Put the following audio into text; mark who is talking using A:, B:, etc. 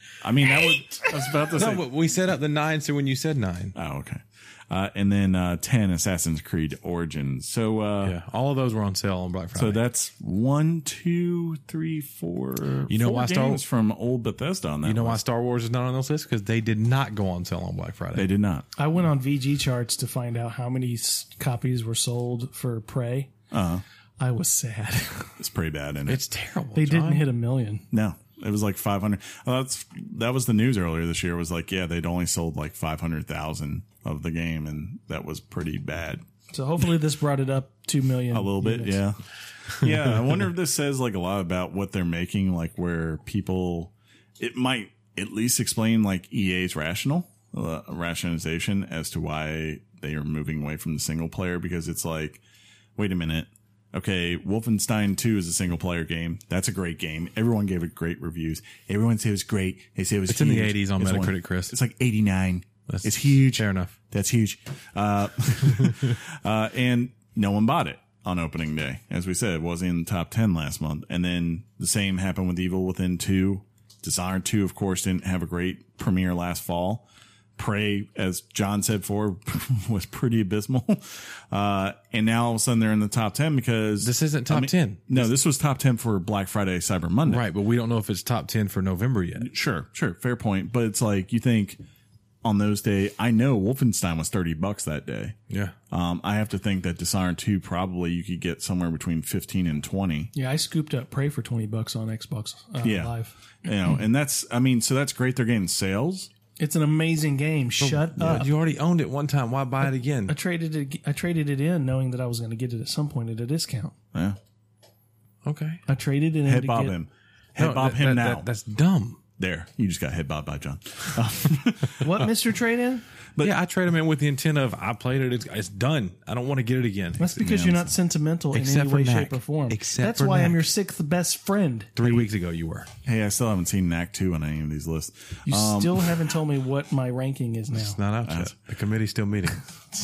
A: I mean, that was, I was about to say.
B: No, but we set up the nine. So when you said nine,
A: oh, okay. Uh, and then uh, ten, Assassin's Creed Origins. So, uh,
B: yeah, all of those were on sale on Black Friday.
A: so that's one, two, three, four.
B: You know
A: four
B: why Star-
A: games from old Bethesda on that.
B: you know why
A: list.
B: Star Wars is not on those lists because they did not go on sale on Black Friday.
A: they did not.
C: I went on VG charts to find out how many s- copies were sold for Prey.
B: Uh-huh.
A: Uh,
C: I was sad.
A: it's pretty bad, and
B: it's terrible.
C: They
B: John.
C: didn't hit a million.
A: No, it was like 500. Oh, that's that was the news earlier this year. Was like, yeah, they'd only sold like 500,000 of the game, and that was pretty bad.
C: So hopefully this brought it up two million.
A: A little bit, yeah, yeah. I wonder if this says like a lot about what they're making, like where people. It might at least explain like EA's rational uh, rationalization as to why they are moving away from the single player because it's like, wait a minute. Okay, Wolfenstein 2 is a single player game. That's a great game. Everyone gave it great reviews. Everyone said it was great. They said it was
B: It's in the
A: huge.
B: 80s on
A: It's one-
B: Metacritic, Chris.
A: It's like 89.
B: That's-
A: it's huge.
B: Fair enough.
A: That's huge. Uh, uh, and no one bought it on opening day. As we said, it was in the top 10 last month. And then the same happened with Evil Within 2. Dishonored 2, of course, didn't have a great premiere last fall. Prey, as John said before, was pretty abysmal. Uh, and now all of a sudden they're in the top 10 because
B: This isn't top
A: I mean,
B: 10.
A: No, this was top 10 for Black Friday, Cyber Monday.
B: Right, but we don't know if it's top 10 for November yet.
A: Sure, sure, fair point. But it's like you think on those day, I know Wolfenstein was 30 bucks that day.
B: Yeah.
A: Um, I have to think that Dishonored 2 probably you could get somewhere between 15 and 20.
C: Yeah, I scooped up Prey for twenty bucks on Xbox uh,
A: Yeah.
C: Live.
A: You know, and that's, I mean, so that's great. They're getting sales.
C: It's an amazing game. Shut up.
B: You already owned it one time. Why buy it again?
C: I traded it. I traded it in, knowing that I was going to get it at some point at a discount.
A: Yeah.
B: Okay.
C: I traded it in.
A: Head
C: to
A: bob
C: get-
A: him. Head
B: No,
A: bob
B: that-
A: him
B: that-
A: now.
B: that- that's dumb.
A: There, you just got hit by by John.
C: What Mr. Trade In?
B: But yeah, I trade them in with the intent of I played it. It's, it's done. I don't want to get it again.
C: That's because you're not sentimental in
B: Except
C: any
B: for
C: way,
B: Knack.
C: shape, or form.
B: Except
C: That's
B: for
C: why I'm
B: Knack.
C: your sixth best friend.
B: Three weeks ago, you were.
A: hey, I still haven't seen Knack two on any of these lists.
C: You
B: Um,
C: still haven't told me what my ranking is
B: It's
C: now.
B: not out yet. The committee's still meeting.